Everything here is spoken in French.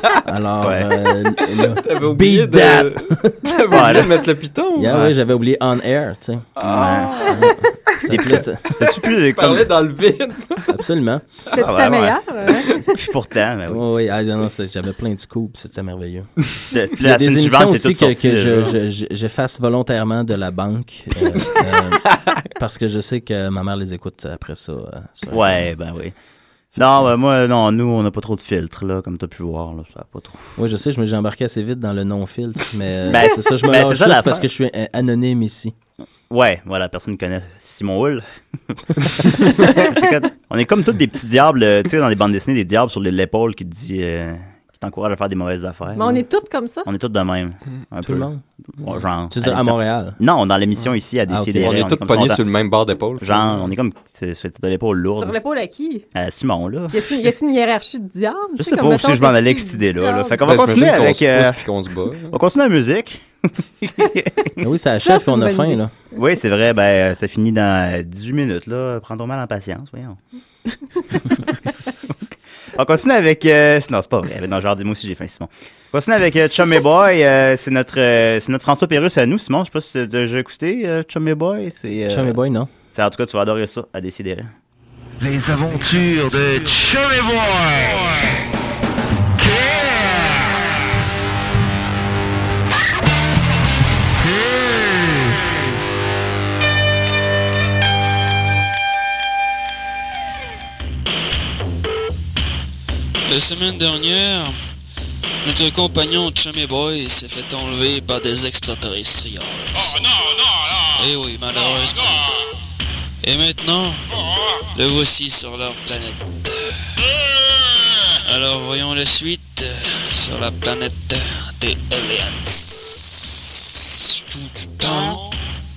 Alors, Ouais. euh, là- T'avais oublié Beat de... that. T'avais oublié de mettre le piton. Yeah, Ouais. ouais, j'avais oublié on air, tu sais. Ah. Ça plaît, ça- T'as-tu plus Tu comme... parlais dans le vide. absolument. C'était-tu Ah, ta ouais, ouais. meilleure? hein? Puis pourtant, mais oui. Oui, oui, ah, non, non, c'est- j'avais plein de coups, c'était merveilleux. Puis Il y a la des semaine émissions suivante, t'es aussi tout que, sorti. que je, déjà. je- je- j'efface volontairement de la banque euh, euh, parce que je sais que ma mère les écoute après ça. euh, sur- Ouais, ben oui. Non, ben moi, non, nous, on n'a pas trop de filtres, là, comme t'as pu voir, là, ça a pas trop. Oui, je sais, je me j'ai embarqué assez vite dans le non-filtre, mais euh, Ben, c'est ça, je me ben, lâche c'est ça juste l'affaire. parce que je suis euh, anonyme ici. Ouais, voilà, personne connaît Simon Hull. C'est quand- on est comme tous des petits diables, euh, tu sais, dans les bandes dessinées, des diables sur l'épaule qui te dit, euh, qui t'encourage à faire des mauvaises affaires. Mais on est toutes comme ça. on est tous de même. un Tout peu. le monde. Ouais, genre. Tu veux dire à l'émission. Montréal. Non, dans l'émission ici, à Ah, ok. décider. On On est tous pognés sur le même bord d'épaule. Genre, on est comme. C'est c'est de l'épaule Sur lourde. l'épaule à qui? À Euh, Simon, là. Y a-t-il y a-t-il une hiérarchie de diable? Je sais pas où si je m'en allais avec cette idée-là. là. Fait qu'on va Ben, j'imagine continuer qu'on avec. se pousse euh, puis qu'on se bat. On continue la musique. Ah oui, ça Ça, achève c'est qu'on une a bonne faim, idée. là. Oui, c'est vrai, ben, euh, ça finit dans euh, 18 minutes, là. Prends ton mal en patience, voyons. On continue avec. euh, non, c'est pas vrai. Non, genre, moi aussi, j'ai faim, Simon. On continue avec euh, Chum et Boy. euh, c'est notre, euh, c'est notre François Pérus à nous, Simon. Je sais pas si tu as déjà écouté euh, Chum et Boy. C'est, euh, Chum et boy, non? c'est- en tout cas, tu vas adorer ça, à décider. hein. Les aventures de Chummy Boy. La semaine dernière, notre compagnon Chummy Boy s'est fait enlever par des extraterrestres. Oh non, non, Eh oui, malheureusement. non. Et maintenant, le voici sur leur planète. Alors voyons la suite euh, sur la planète Terre des aliens. Tout du temps.